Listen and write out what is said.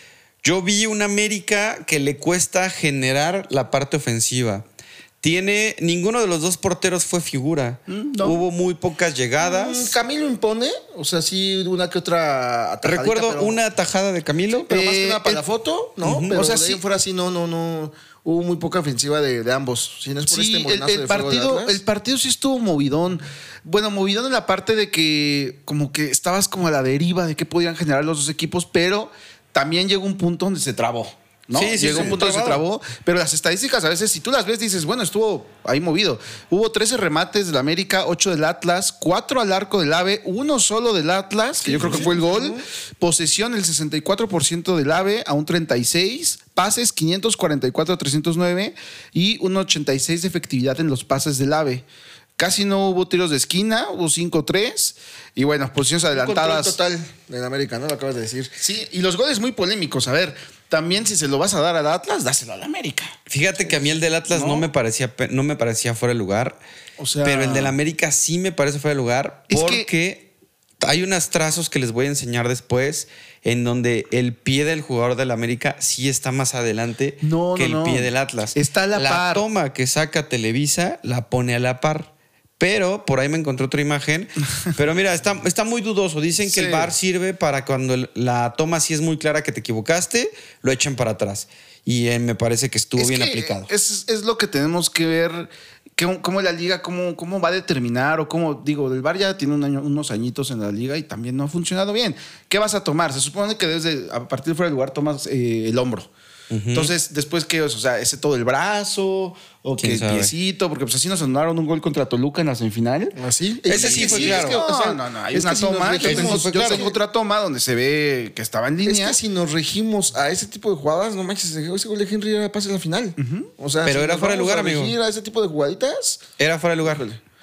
Yo vi un América que le cuesta generar la parte ofensiva. Tiene. Ninguno de los dos porteros fue figura. no. Hubo muy pocas llegadas. Mm, Camilo impone, o sea, sí, una que otra. atajadita, Recuerdo pero- una tajada de Camilo. Pero más que Eh, nada para el- la foto, ¿no? Ujú. Pero O sea, de ahí sí. en fuera así, no, no, no. Hubo muy poca ofensiva de, de ambos. Si no es por Sí, este el- el, morenazo de fuego de partido, Atlas. el partido sí estuvo movidón. Bueno, movidón en la parte de que como que estabas como a la deriva de qué podían generar los dos equipos, pero también llegó un punto donde se trabó. ¿no? Sí, sí, Llegó sí, un punto donde se trabado. trabó, pero las estadísticas a veces, si tú las ves, dices, bueno, estuvo ahí movido. Hubo 13 remates del América, 8 del Atlas, 4 al arco del AVE, uno solo del Atlas, que yo creo que fue el gol. Posesión el 64% del AVE a un 36, pases 544 a 309 y un 86 de efectividad en los pases del AVE. Casi no hubo tiros de esquina, hubo 5-3 y bueno, posiciones Control adelantadas. total en América, ¿no? Lo acabas de decir. Sí, y los goles muy polémicos. A ver, también si se lo vas a dar al Atlas, dáselo al América. Fíjate que a mí el del Atlas no, me parecía pe- no me parecía fuera de lugar. O sea- pero el del América sí me parece fuera de lugar Es porque hay unos trazos que les voy a enseñar después en donde el pie del jugador del América sí está más adelante No, no, que el no. pie del Atlas. Está a la par. toma que saca Televisa la pone a la par. Pero por ahí me encontré otra imagen. Pero mira, está, está muy dudoso. Dicen que Sí. el bar sirve para cuando el- la toma sí es muy clara que te equivocaste, lo echan para atrás. Y eh, me parece que estuvo Es bien que aplicado. eh, Es, es lo que tenemos que ver, que- cómo la liga, cómo, cómo va a determinar o cómo, digo, del bar ya tiene un año- unos añitos en la liga y también no ha funcionado bien. ¿Qué vas a tomar? Se supone que desde, a partir de fuera del lugar tomas eh, el hombro. Entonces, después que, o sea, ese todo el brazo o que ¿Quién el sabe? piecito, porque pues así nos sonaron un gol contra Toluca en la semifinal. Así. Ese sí fue claro. o No, sea, no, no, hay es una que si nos toma. yo regimos- tengo, yo yo tengo sé- otra toma donde se ve que estaba en Es línea. que si nos regimos a ese tipo de jugadas, no manches, ese gol de Henry era pase en la final. O sea, Pero si era nos fuera de vamos lugar, a amigo. regir a ese tipo de jugaditas. Era fuera de lugar.